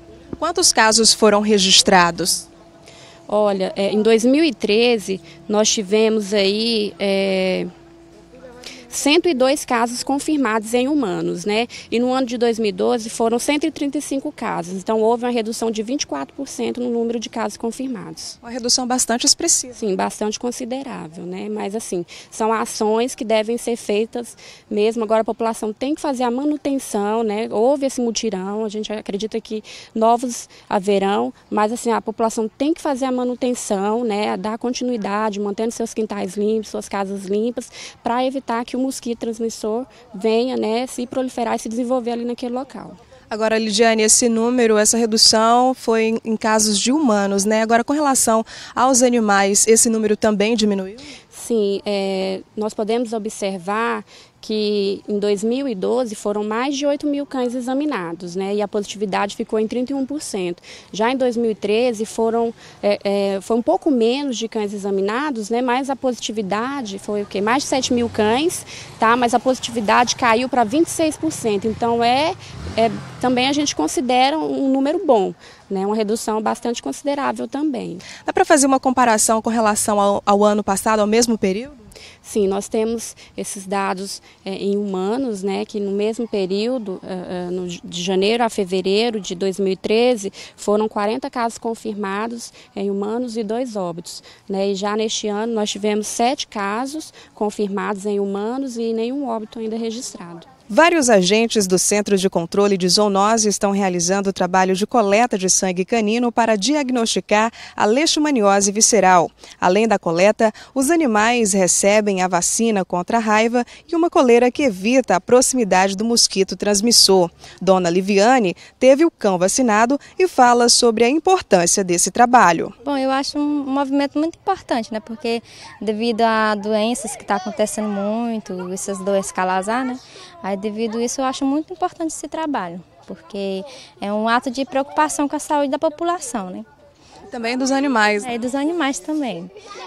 Quantos casos foram registrados? Olha, é, em 2013 nós tivemos aí é, 102 casos confirmados em humanos, né? E no ano de 2012 foram 135 casos. Então houve uma redução de 24% no número de casos confirmados. Uma redução bastante expressiva. Sim, bastante considerável, né? Mas assim, são ações que devem ser feitas mesmo. Agora a população tem que fazer a manutenção, né? Houve esse mutirão, a gente acredita que novos haverão, mas assim, a população tem que fazer a manutenção, né? Dar continuidade, mantendo seus quintais limpos, suas casas limpas, para evitar que o mosquito transmissor venha né, se proliferar e se desenvolver ali naquele local. Agora, Lidiane, esse número, essa redução foi em casos de humanos, né? Agora, com relação aos animais, esse número também diminuiu? Sim, é, nós podemos observar que em 2012 foram mais de 8 mil cães examinados, né? E a positividade ficou em 31%. Já em 2013 foram é, é, foi um pouco menos de cães examinados, né? Mas a positividade foi o quê? Mais de 7 mil cães, tá? Mas a positividade caiu para 26%. Então é, é também a gente considera um número bom, né? Uma redução bastante considerável também. Dá para fazer uma comparação com relação ao, ao ano passado, ao mesmo período? Sim, nós temos esses dados é, em humanos, né, que no mesmo período, é, no, de janeiro a fevereiro de 2013, foram 40 casos confirmados em humanos e dois óbitos. Né, e já neste ano nós tivemos sete casos confirmados em humanos e nenhum óbito ainda registrado. Vários agentes do Centro de Controle de Zoonose estão realizando o trabalho de coleta de sangue canino para diagnosticar a leishmaniose visceral. Além da coleta, os animais recebem a vacina contra a raiva e uma coleira que evita a proximidade do mosquito transmissor. Dona Liviane teve o cão vacinado e fala sobre a importância desse trabalho. Bom, eu acho um movimento muito importante, né? Porque devido a doenças que está acontecendo muito, essas doenças calazar, né? Aí devido a isso eu acho muito importante esse trabalho, porque é um ato de preocupação com a saúde da população, né? E também dos animais. É, e dos animais também.